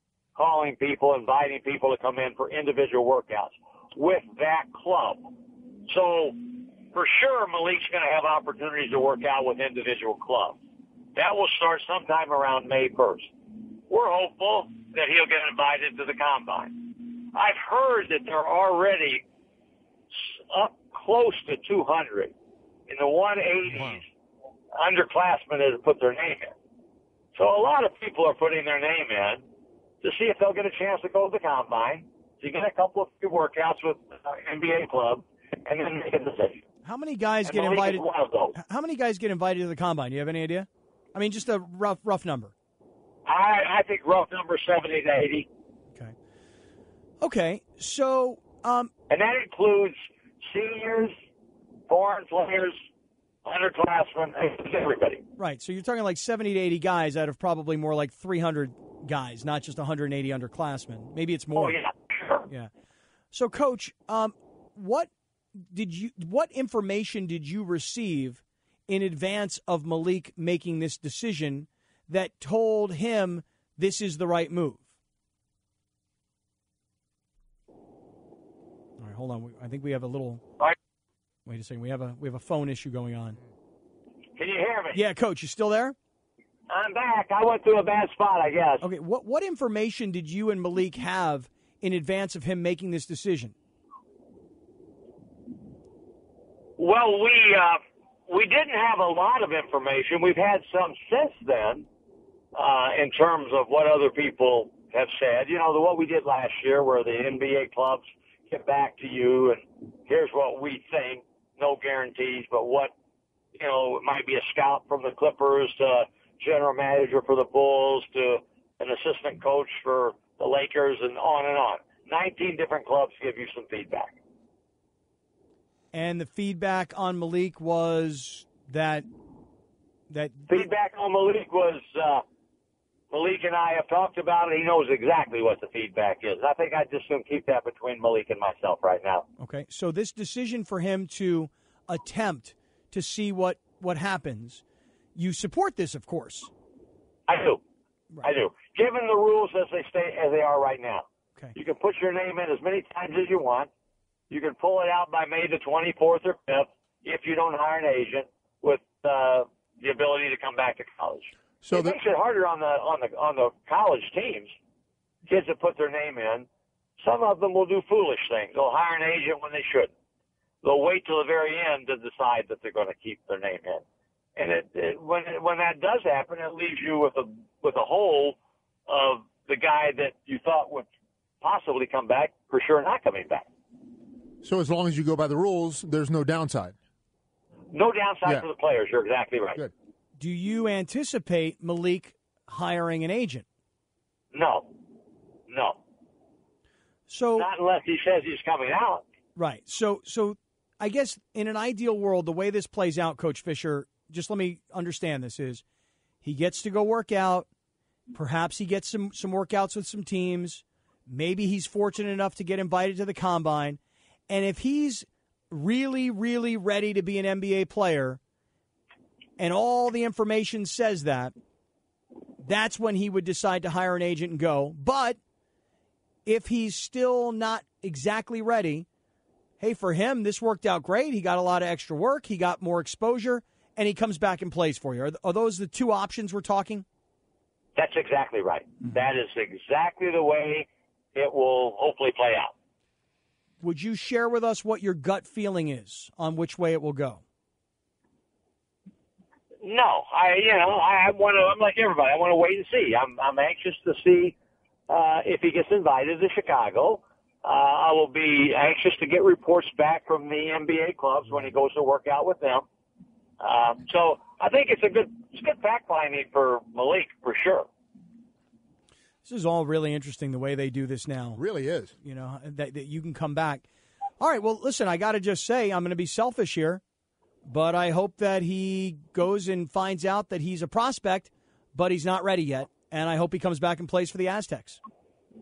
calling people, inviting people to come in for individual workouts with that club. So for sure, Malik's going to have opportunities to work out with individual clubs. That will start sometime around May 1st. We're hopeful that he'll get invited to the combine. I've heard that there are already up close to 200 in the 180s underclassmen that have put their name in. So a lot of people are putting their name in to see if they'll get a chance to go to the combine, to get a couple of few workouts with uh, NBA club, and then make a decision. How many guys And get Malik invited? one of those. How many guys get invited to the combine? Do you have any idea? I mean, just a rough rough number. I, I think rough number 70 to 80. Okay. Okay. So, um, And that includes seniors, foreign players, underclassmen, everybody. right. So you're talking like 70 to 80 guys out of probably more like 300 guys, not just 180 underclassmen. Maybe it's more. Oh, yeah, sure. Yeah. So, coach, um, what did you? What information did you receive in advance of Malik making this decision that told him this is the right move? All right, hold on. I think we have a little. Wait a second. We have a we have a phone issue going on. Can you hear me? Yeah, coach, you still there? I'm back. I went through a bad spot, I guess. Okay. What what information did you and Malik have in advance of him making this decision? Well, we uh, we didn't have a lot of information. We've had some since then. uh, in terms of what other people have said. You know, the, what we did last year, where the NBA clubs get back to you and here's what we think. No guarantees, but what you know, it might be a scout from the Clippers to general manager for the Bulls to an assistant coach for the Lakers and on and on. 19 different clubs give you some feedback. And the feedback on Malik was that that feedback on Malik was uh, Malik and I have talked about it. He knows exactly what the feedback is. I think I just going to keep that between Malik and myself right now. Okay, so this decision for him to attempt to see what what happens, you support this, of course. I do. Right. I do. Given the rules as they stay as they are right now, okay. you can put your name in as many times as you want. You can pull it out by May the 24th or 5th if you don't hire an agent with uh, the ability to come back to college. So it the, makes it harder on the on the on the college teams. Kids that put their name in, some of them will do foolish things. They'll hire an agent when they shouldn't. They'll wait till the very end to decide that they're going to keep their name in. And it, it, when when that does happen, it leaves you with a with a hole of the guy that you thought would possibly come back for sure not coming back. So as long as you go by the rules, there's no downside. No downside yeah. for the players. You're exactly right. Good. Do you anticipate Malik hiring an agent? No. No. So not unless he says he's coming out. Right. So so I guess in an ideal world, the way this plays out, Coach Fisher, just let me understand this is he gets to go work out. Perhaps he gets some some workouts with some teams. Maybe he's fortunate enough to get invited to the combine. And if he's really, really ready to be an NBA player, and all the information says that, that's when he would decide to hire an agent and go. But if he's still not exactly ready, hey, for him, this worked out great. He got a lot of extra work, he got more exposure, and he comes back and plays for you. Are, are those the two options we're talking? That's exactly right. Mm-hmm. That is exactly the way it will hopefully play out. Would you share with us what your gut feeling is on which way it will go? No, I you know I want to. I'm like everybody. I want to wait and see. I'm I'm anxious to see uh, if he gets invited to Chicago. Uh, I will be anxious to get reports back from the NBA clubs when he goes to work out with them. Um, so I think it's a good it's good fact finding for Malik for sure. This is all really interesting the way they do this now. Really is. You know, that, that you can come back. All right, well, listen, I got to just say, I'm going to be selfish here, but I hope that he goes and finds out that he's a prospect, but he's not ready yet. And I hope he comes back and plays for the Aztecs.